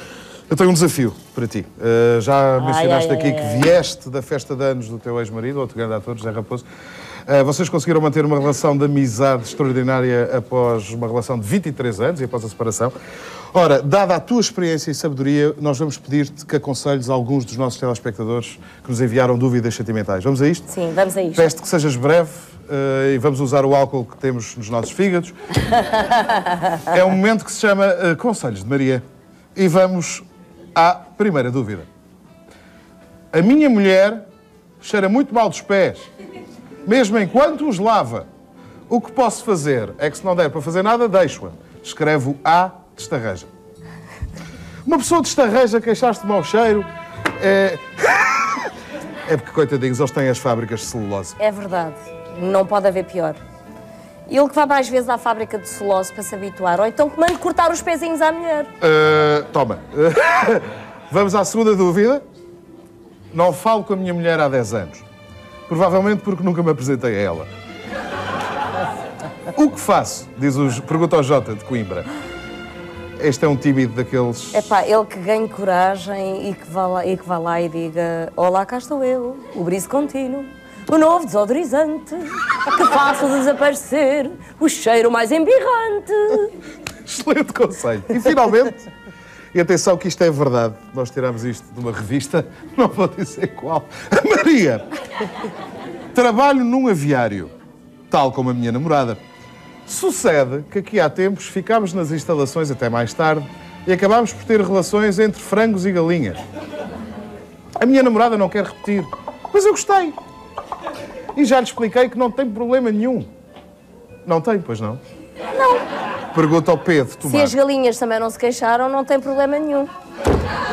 eu tenho um desafio para ti. Uh, já mencionaste ai, aqui ai, que ai. vieste da festa de anos do teu ex-marido, outro grande ator, José Raposo. Uh, vocês conseguiram manter uma relação de amizade extraordinária após uma relação de 23 anos e após a separação. Ora, dada a tua experiência e sabedoria, nós vamos pedir-te que aconselhes alguns dos nossos telespectadores que nos enviaram dúvidas sentimentais. Vamos a isto? Sim, vamos a isto. Peço-te que sejas breve eh, e vamos usar o álcool que temos nos nossos fígados. é um momento que se chama eh, Conselhos de Maria. E vamos à primeira dúvida. A minha mulher cheira muito mal dos pés, mesmo enquanto os lava. O que posso fazer é que, se não der para fazer nada, deixo-a. Escreve o A de estarreja. Uma pessoa de estarreja queixar-se de mau cheiro é. É porque, coitadinhos, eles têm as fábricas de celulose. É verdade. Não pode haver pior. Ele que vai mais vezes à fábrica de celulose para se habituar. Ou então que mande cortar os pezinhos à mulher. Uh, toma. Vamos à segunda dúvida. Não falo com a minha mulher há 10 anos. Provavelmente porque nunca me apresentei a ela. O que faço? Diz os, pergunta ao Jota de Coimbra. Este é um tímido daqueles. É pá, ele que ganhe coragem e que, vá lá, e que vá lá e diga: Olá, cá estou eu, o brise contínuo, o novo desodorizante que faço desaparecer o cheiro mais embirrante. Excelente conselho. E finalmente, e atenção que isto é verdade, nós tiramos isto de uma revista, não vou dizer qual. Maria, trabalho num aviário, tal como a minha namorada. Sucede que aqui há tempos ficámos nas instalações até mais tarde e acabámos por ter relações entre frangos e galinhas. A minha namorada não quer repetir, mas eu gostei. E já lhe expliquei que não tem problema nenhum. Não tem, pois não? Não. Pergunta ao Pedro Se Tomás. as galinhas também não se queixaram, não tem problema nenhum.